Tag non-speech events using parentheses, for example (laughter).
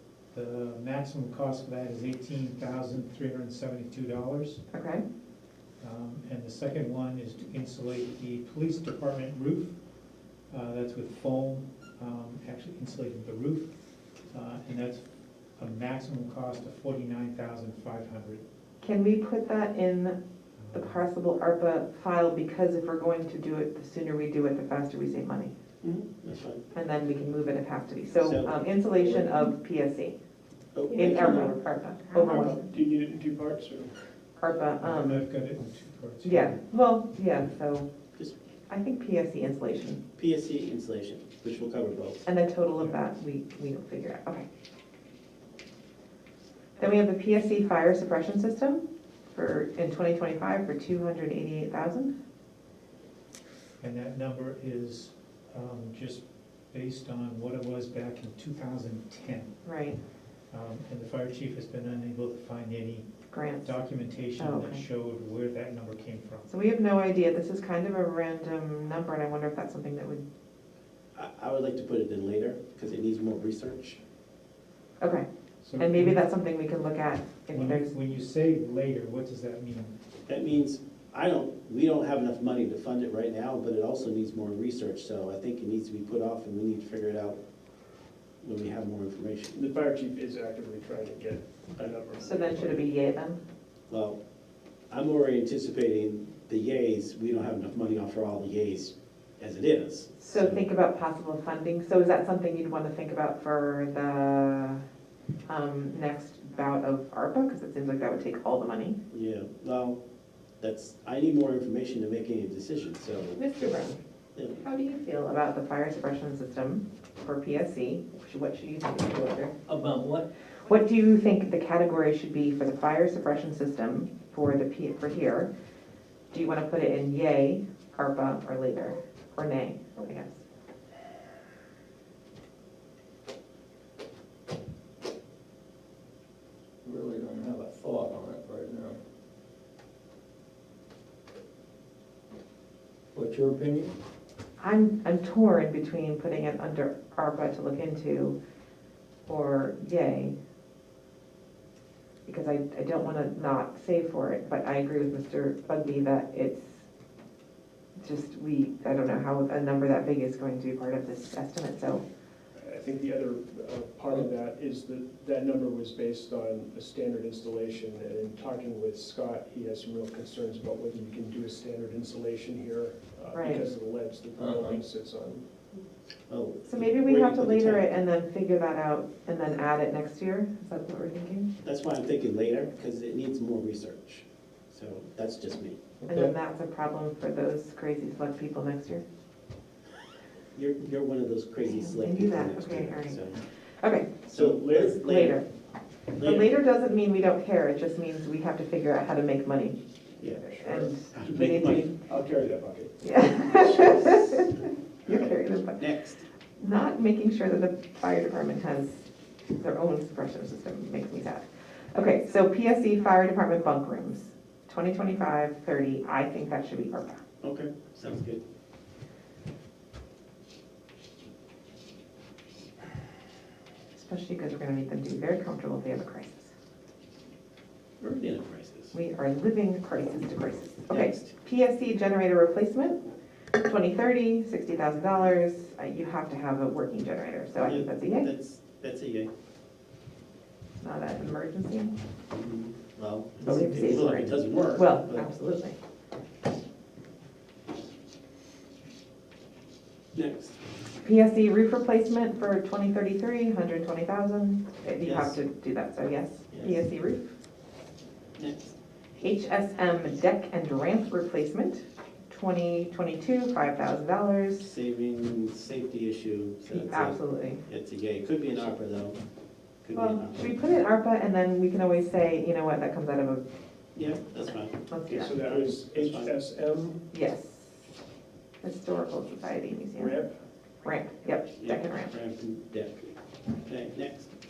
the maximum cost for that is eighteen thousand three hundred and seventy-two dollars. Um, okay, And the second one is to insulate the police department roof. Uh, That's with foam, um, actually insulating the roof. Uh, And that's a maximum cost of forty-nine thousand five hundred. Um, can we put that in the possible ARPA file, because if we're going to do it, the sooner we do it, the faster we save money, That's fine. and then we can move it if have to be, so So- um, insulation of PSC, Oh, in that's ARPA, fine. ARPA, How overall, about- Do you need it in two parts or ARPA, Um, um, I've got it in two parts. yeah, well, yeah, so, just I think PSC insulation, PSC insulation, which will cover both? and the total of that, we, we will figure out, okay. Then we have the PSC fire suppression system for, in twenty twenty-five, for two hundred eighty-eight thousand, And that number is um, just based on what it was back in two thousand ten. Um, right, And the fire chief has been unable to find any grants. Oh, documentation that okay. showed where that number came from. So we have no idea, this is kind of a random number, and I wonder if that's something that would, I, I would like to put it in later, because it needs more research. okay, So and maybe that's something we can look at if When there's, when you say later, what does that mean? That means, I don't, we don't have enough money to fund it right now, but it also needs more research, so I think it needs to be put off, and we need to figure it out when we have more information. The fire chief is actively trying to get a number. so then should it be yay then? Well, I'm already anticipating the yays, we don't have enough money for all the yays as it is. So think about possible funding, so is that something you'd want to think about for the um, next bout of ARPA? Because it seems like that would take all the money. Yeah, well, that's, I need more information to make any decision, so, Mr. Brown, yeah. how do you feel about the fire suppression system for PSC? What should you think of the order? About what? What do you think the category should be for the fire suppression system for the, P- for here? Do you want to put it in yay, ARPA, or later, or nay, I guess? really don't have a thought on it right now. What's your opinion? I'm, I'm torn between putting it under ARPA to look into or yay. Because I, I don't want to not save for it, but I agree with Mr. Bugby that it's just, we, I don't know how a number that big is going to be part of this estimate, so. I think the other uh, part of that is that that number was based on a standard installation. And in talking with Scott, he has some real concerns about whether you can do a standard installation here uh, Right. because of the ledge that the Uh-huh. building sits on. Oh, So maybe we have to waiting for later the time. it and then figure that out and then add it next year, is that what we're thinking? That's why I'm thinking later, because it needs more research. So that's just me. And then that's a problem for those crazy select people next year. You're, you're one of those crazy Damn, I select knew people that. next Okay, all year, right. so. Okay, So later- later. later. But later doesn't mean we don't care, it just means we have to figure out how to make money. Yeah. And How to we make need to, money. I'll carry that bucket. (laughs) yeah. You're carrying the, bu- Next, not making sure that the fire department has their own suppression system makes me sad. Okay, so PSC Fire Department bunk rooms, 2025, 30, I think that should be ARPA. okay, sounds good. Especially because we're gonna make them do very comfortable if they have a crisis. We're in a crisis. We are living crisis to crisis. Okay, Next, PSC generator replacement, 2030, $60,000. Uh, You have to have a working generator, so I think that's a yay, that's, that's a yay. It's not an emergency. Mhm. Well, it's- But we have to it's save not for like it. it doesn't work. Well, uh, but- absolutely. Next, PSC roof replacement for 2033, $120,000. Uh, You have Yes. to do that, so yes, Yes. PSC roof. next, HSM deck and ramp replacement, 2022, $5,000. saving, safety issue, so that's a, Absolutely. it's a yay. Could be an opera though. Could be an Well, opera. should we put it in ARPA and then we can always say, you know what, that comes out of a, Yeah, that's fine. let's do Okay, that. so that was That's fine. HSM Yes. Historical Society Museum. ramp. Ramp, yep, deck and ramp. Ramp and deck. Okay, next.